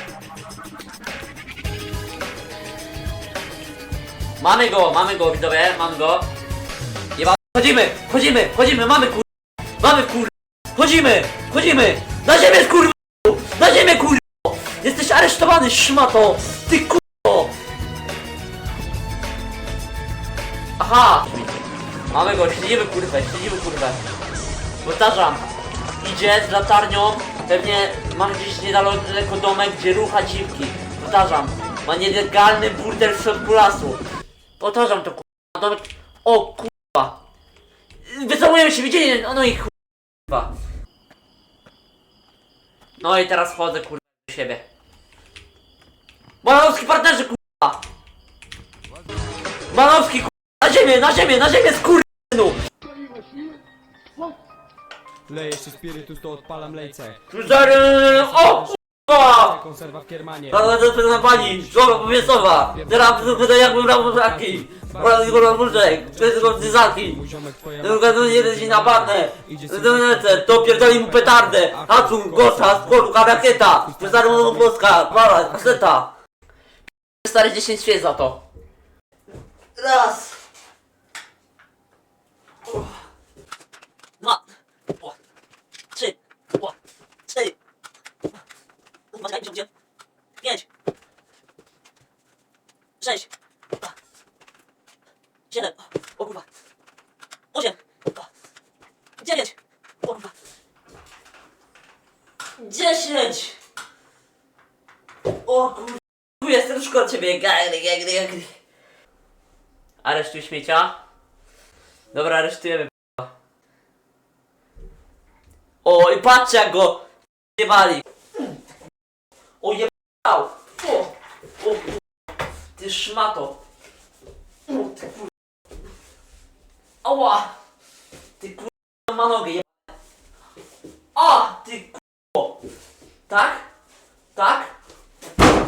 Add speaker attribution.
Speaker 1: Mamy go, mamy go, widzowie, mamy go. Chodzimy, chodzimy, chodzimy, mamy kur... Mamy kur... Chodzimy, chodzimy! Na ziemię kur... Na ziemię kur... Jesteś aresztowany, szmato! Ty kur... Aha! Mamy go, śledzimy kurwę, śledzimy kurwę. Powtarzam, idzie z latarnią, pewnie ma gdzieś niedaleko domek, gdzie rucha dziwki. Powtarzam, ma nielegalny burdel w lasu. Powtarzam to kurwa, domek... O kurwa! Wycofuję się, widzieli, no i kurwa. No i teraz wchodzę kurwa do siebie. Malowski partnerzy kurwa! Malowski kurwa! Na ziemię, na ziemię, na ziemię skurwysynu!
Speaker 2: Leję jeszcze spirytus, to odpalam lejce.
Speaker 1: Krzyżary... O kurwa!
Speaker 2: Konserwa w Kiermanie.
Speaker 1: Pana to na pani, żona powiesowa! Teraz będę jakbym brał taki! Oraz kurwa muszek, to jest go dyzaki!
Speaker 2: Mój ziomek twoja
Speaker 1: Tylko to nie leci na bannę! To pierdoli mu petardę! Hacun, gosza, skórka, rakieta! Przestarą Polska, mala, kaseta! Stary 10 świec za to! Raz! Dwa! Trzy! Cztery! Gdzie? Pięć! Sześć! Siedem! O kurwa! Osiem! Dziewięć! O kurwa! Dziesięć! O kurwa! Tu jestem szkoda ciebie, gagry, gagry, gagry. Aresztuj śmiecia. Dobra, aresztujemy. O, i patrzcie jak go jebali. O, jebał. O, o, ty szmato. O, ty kur... Ała. Ty kur... ma nogę jebane. A, ty kur... Tak?